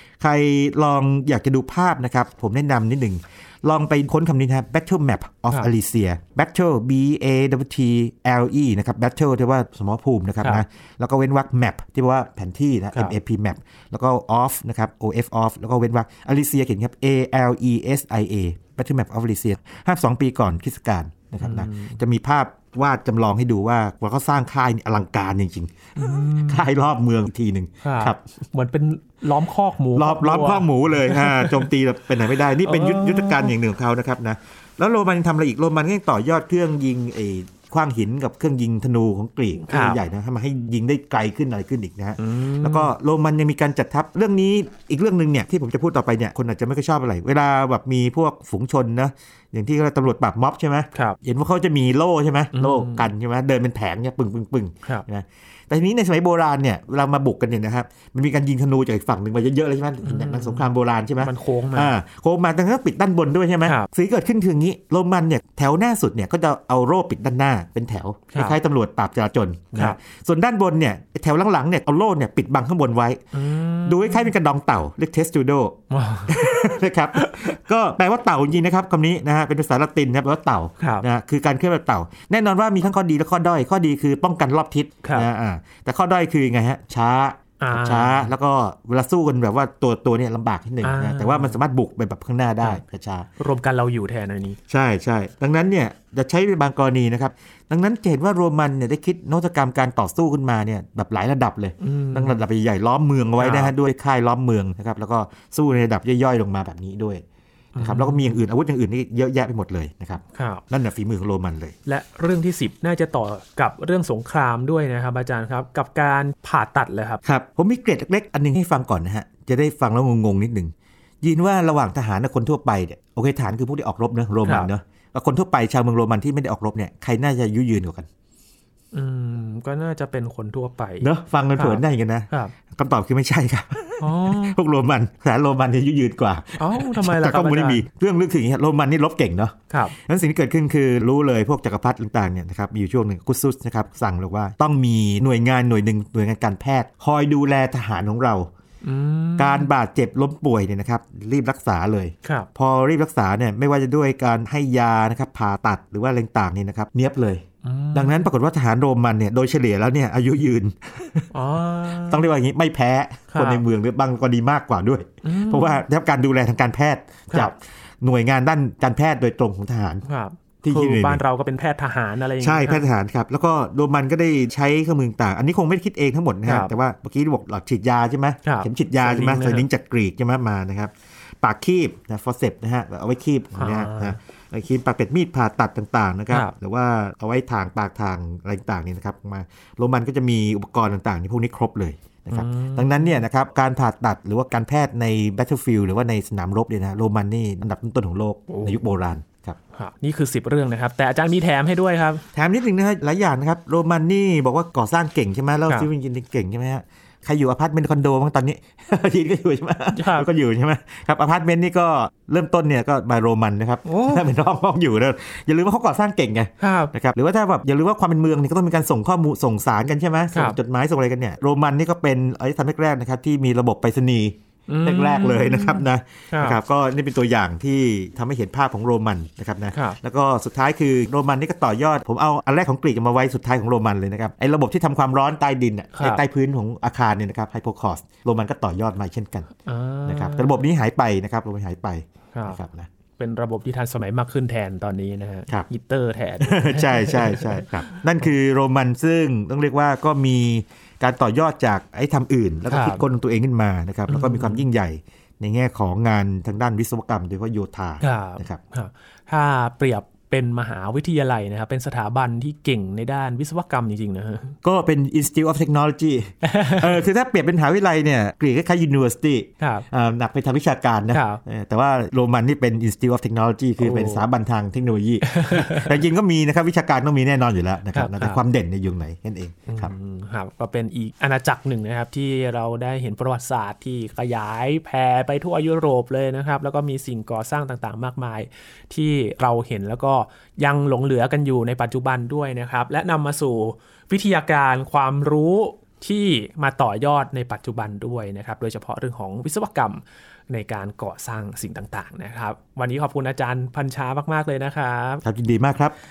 ใครลองอยากจะดูภาพนะครับ ผมแนะนำนิดหนึ่ง ลองไปค้นคำนี้นะครับ Battle Map of ครับ Alicia Battle B A W T L E นะครับ Battle ที่ว่าสมรภูมินะครับ ครับ นะแล้วก็เว้นวรรค map ที่แปลว่าแผนที่นะ ครับ M A P map แล้วก็ off นะครับ O F off แล้วก็เว้นวรรค Alicia เขียนครับ A L E S I A Battle Map of Alicia 52 ปีก่อนคริสตกาลนะครับนะจะมีภาพวาดจำลองให้ดูว่าว่าเขาสร้างค่ายนี่อลังการจริงๆ ค่ายรอบเมืองอีกทีหนึ่ง ครับเหมือนเป็นล้อมคอกหมู รอบรอบ วัว ข้อหมูเลยฮะโจมตีแบบเป็นไหนไม่ได้ นี่เป็นยุทธ เออ ยุทธการอย่างหนึ่งของเขานะครับนะแล้วโรมันยังทำอะไรอีกโรมันก็ยังต่อยอดเครื่องยิงไอ้ขว้างหินกับเครื่องยิงธนูของกรีกเครื่องใหญ่นะทำให้ยิงได้ไกลขึ้นอะไรขึ้นอีกนะฮะ อืม แล้วก็โรมันยังมีการจัดทัพเรื่องนี้อีกเรื่องหนึ่งเนี่ยที่ผมจะพูดต่อไปเนี่ยคนอาจจะไม่ค่อยชอบอะไร เวลาแบบมีพวกฝูงชนนะอย่างที่ตำรวจปราบม็อบใช่ไหม ครับ เห็นว่าเขาจะมีโล่ใช่ไหม อืม โล่กันใช่ไหมเดินเป็นแผงเนี่ยปึ้งปึ้งปึ้ง ครับ ใช่ไหมแต่ทีนี้ในสมัยโบราณเนี่ยเวลามาบุกกันเนี่ยนะครับมันมีการยิงธนูจากอีกฝั่งหนึ่งมาเยอะๆเลยใช่ไหมเห็นหนังสงครามโบราณใช่ไหม มันโค้งมา อ่าโคมาแต่ก็ปิดด้านบนด้วยใช่ไหม ครับ สีเกิดขึ้นคืออย่างนี้โรมันเนี่ยแถวหน้าสุดเนี่ยก็จะเอาโร่ปิดด้านหน้าเป็นแถว ค ครับ ล้ายๆตำรวจปราบจราจร ครั นะ บ ส่วนด้านบนเนี่ยแถวหลังๆเนี่ยเอาโล่เนี่ยปิดบังข้างบนไว้ อืม ดูคล้ายๆเป็นกระดองเต่าเรียกเทสตูโด นะครับ ก็แปลว่าเต่าจริงๆนะครับคำนี้นะฮะเป็นภาษาละตินนะครับแปลว่าเต่า ครับ นะฮะคือการเคลื่อนแบบเต่า แน่นอนว่ามีทั้งข้อดีและข้อด้อย ข้อดีคือป้องกันรอบทิศ ครับ นะอ่าแต่ข้อด้อยคือยังไงฮะช้า อ่า ช้าแล้วก็เวลาสู้กันแบบว่าตัวตัวเนี่ยลำบากนิดหนึ่ง อ่า นะแต่ว่ามันสามารถบุกไปแบบข้างหน้าได้ ครับ ช้าร วมกันเราอยู่แทนอันนี้ ใช่ใช่ดังนั้นเนี่ยจะใช้ในบางกรณีนะครับ ดังนั้นจะเห็นว่าโรมันเนี่ยได้คิดนวัตกรรมการต่อสู้ขึ้นมาเนี่ยแบบหลายระดับเลย อืม ตั้งระดับใหญ่ๆล้อมเมืองเอาไว้คนะรั ฮะ บ ด้วยค่ายล้อมเมืองนะครับแล้วก็สู้ในระดับย่อยๆลงมาแบบนี้ด้วยนะครับแล้วก็มีอย่างอื่นอาวุธอย่างอื่นนี่เยอะแยะไปหมดเลยนะครับ ครับ นั่นแหะฝีมือของโรมันเลย และเรื่องที่ 10 น่าจะต่อกับเรื่องสงครามด้วยนะครับอาจารย์ครับ กับการผ่าตัดเลยครับ ครับผมมีเกร็ดเล็กๆ อันหนึงให้ฟังก่อนนะฮะ จะได้ฟังแล้วงงๆนิดหนึ่งยินว่าระหว่างทหารกับคนทั่วไปเนี่ยโอเคทหารคือผู้ที่ออกรบเนอะโรมั ครั น บ เนอะกับคนทั่วไปชาวเมืองโรมันที่ไม่ได้ออกรบเนี่ยใครน่าจะอายุยืนกว่ากัน อืมก็น่าจะเป็นคนทั่วไป เนอะฟังกันเผินได้กันนะครับคำตอบคือไม่ใช่ครับ อ๋อ พวกโรมันทหารโรมันเนี่ยอายุยืนกว่า เอ้าทำไมล่ะ แต่ ครั ข้ บ อมูล อาจาร ที่มี ย์ เรื่องลึกถึงอย่างเงี้ยโรมันนี่รบเก่งเนอะ ครับ นั้นสิ่งที่เกิดขึ้นคือรู้เลยพวกจักรพรรดิต่างๆเนี่ยนะครับมีอยู่ช่วงหนึ่งกุซุสนะครับสั่งเลยว่าต้องมีหน่วยงานหน่วยหนึ่งหน่วยงานการแพทย์ คอยดูแลทหารของเรา อืม การบาดเจ็บล้มป่วยเนี่ยนะครับรีบรักษาเลย ครับ พอรีบรักษาเนี่ยไม่ว่าจะด้วยการให้ยานะครับผ่าตัดหรือว่าอะไรต่างๆเนี่ยนะครับเนียบเลย อืม ดังนั้นปรากฏว่าทหารโรมันเนี่ยโดยเฉลี่ยแล้วเนี่ยอายุยืน อ๋อ ต้องเรียกว่าอย่างนี้ไม่แพ้ ครับ คนในเมืองหรือบางกรณีมากกว่าด้วย อืม เพราะว่าได้รับการดูแลทางการแพทย์ ครับ จากหน่วยงานด้านการแพทย์โดยตรงของทหาร ครับ ที่ ที่ ยืนอยู่ บ้านเราก็เป็นแพทย์ทหารอะไรอย่าง ใช่ เงี้ย แพทย์ทหารครับ แล้วก็โรมันก็ได้ใช้เครื่องมือต่าง อันนี้คงไม่ได้คิดเองทั้งหมดนะ ครั ฮะ บ แต่ว่าเมื่อกี้ที่บอกหลักฉีดยาใช่ไหม ครับ เข็มฉีดยาใช่ไหม สลิงนะฮะ สลิงจากกรีกใช่ไหมมานะครับปากคีบนะฟอเซปนะฮะเอาไว้คีบอย่างเงี้ย อ่า นะไอ้คีบปากเป็ดมีดผ่าตัดต่างๆนะครับ ครับ หรือว่าเอาไว้ทางปากทางอะไรต่างๆเนี่ยนะครับมาโรมันก็จะมีอุปกรณ์ต่างๆนี่พวกนี้ครบเลย นะครับดังนั้นเนี่ยนะครับการผ่าตัดหรือว่าการแพทย์ใน battlefield หรือว่าในสนามรบเนี่ยนะโรมันนี่อันดับต้นๆของโลกในยุคโบราณครับ ฮะนี่คือ 10 เรื่องนะครับ แต่อาจารย์มีแถมให้ด้วยครับ แถมนิดหนึ่งนะฮะหลายอย่างนะครับโรมันนี่บอกว่าก่อสร้างเก่งใช่ไหมแล้ว ครับ ซิวินยินเก่งใช่ไหมฮะใครอยู่อพาร์ตเมนต์คอนโดบ้างตอนนี้ ยินก็อยู่ใช่ไหม ครับ ก็อยู่ใช่ไหมครับอพาร์ตเมนต์นี่ก็เริ่มต้นเนี่ยก็บายโรมันนะครับ โอ้ เป็น ห้องห้องอยู่นะอย่าลืมว่าเขาก่อสร้างเก่งไง ครับ นะครับหรือว่าถ้าแบบอย่าลืมว่าความเป็นเมืองเนี่ยก็ต้องมีการส่งข้อมูลส่งสารกันใช่ไหม ครั ส่ง บ จดหมายส่งอะไรกันเนี่ยโรมันนี่ก็เป็นอารยธรรมแรกๆนะครับที่มีระบบไปรษณีย์แรกๆเลยนะครับนะ ครับ นะครับก็นี่เป็นตัวอย่างที่ทำให้เห็นภาพของโรมันนะครับนะครับ แล้วก็สุดท้ายคือโรมันนี่ก็ต่อยอด ผมเอาอันแรกของกรีกมาไว้สุดท้ายของโรมันเลยนะครับไอ้ระบบที่ทำความร้อนใต้ดินอะ ครับ ใต้พื้นของอาคารเนี่ยนะครับไฮโปคอสโรมันก็ต่อยอดมาเช่นกัน อ่า นะครับแต่ระบบนี้หายไปนะครับโรมันหายไป ครับ นะครับนะ เป็นระบบที่ทันสมัยมากขึ้นแทนตอนนี้นะฮะ ครับ ยิตเตอร์แท น ใช่ใช่ใช่ครับนั่นคือโรมันซึ่งต้องเรียกว่าก็มีการต่อยอดจากไอ้ทำอื่น แล้วก็ ครับ คิดค้นของตัวเองขึ้นมานะครับแล้วก็มีความยิ่งใหญ่ในแง่ของงานทางด้านวิศวกรรมโดยเฉพาะโยธา ครับ นะครับ ครับถ้าเปรียบเป็นมหาวิทยาลัยนะครับ เป็นสถาบันที่เก่งในด้านวิศวกรรมจริงๆนะฮะ ก็เป็น Institute of Technology เออคือถ้าเปรียบเป็นมหาวิทยาลัยเนี่ยกรีกคล้ายๆ University ครับ อ่าหนักไปทางวิชาการนะครับ เออแต่ว่าโรมันนี่เป็น Institute of Technology คือเป็น โอ้ สถาบันทางเทคโนโลยี แต่จริงก็มีนะครับ วิชาการต้องมีแน่นอนอยู่แล้วนะครับ ครับ แต่ความเด่นเนี่ยอยู่ไหนนั่นเองครับ อืมครับก็เป็นอีกอาณาจักรหนึ่งนะครับ ที่เราได้เห็นประวัติศาสตร์ที่ขยายแผ่ไปทั่วยุโรปเลยนะครับ แล้วก็มีสิ่งก่อสร้างต่างๆ มากมาย ที่เราเห็นแล้วก็ยังหลงเหลือกันอยู่ในปัจจุบันด้วยนะครับ และนำมาสู่วิทยาการความรู้ที่มาต่อยอดในปัจจุบันด้วยนะครับ โดยเฉพาะเรื่องของวิศวกรรมในการก่อสร้างสิ่งต่างๆนะครับ วันนี้ขอบคุณอาจารย์พันชามากๆเลยนะครับ ครับยินดีมากครับ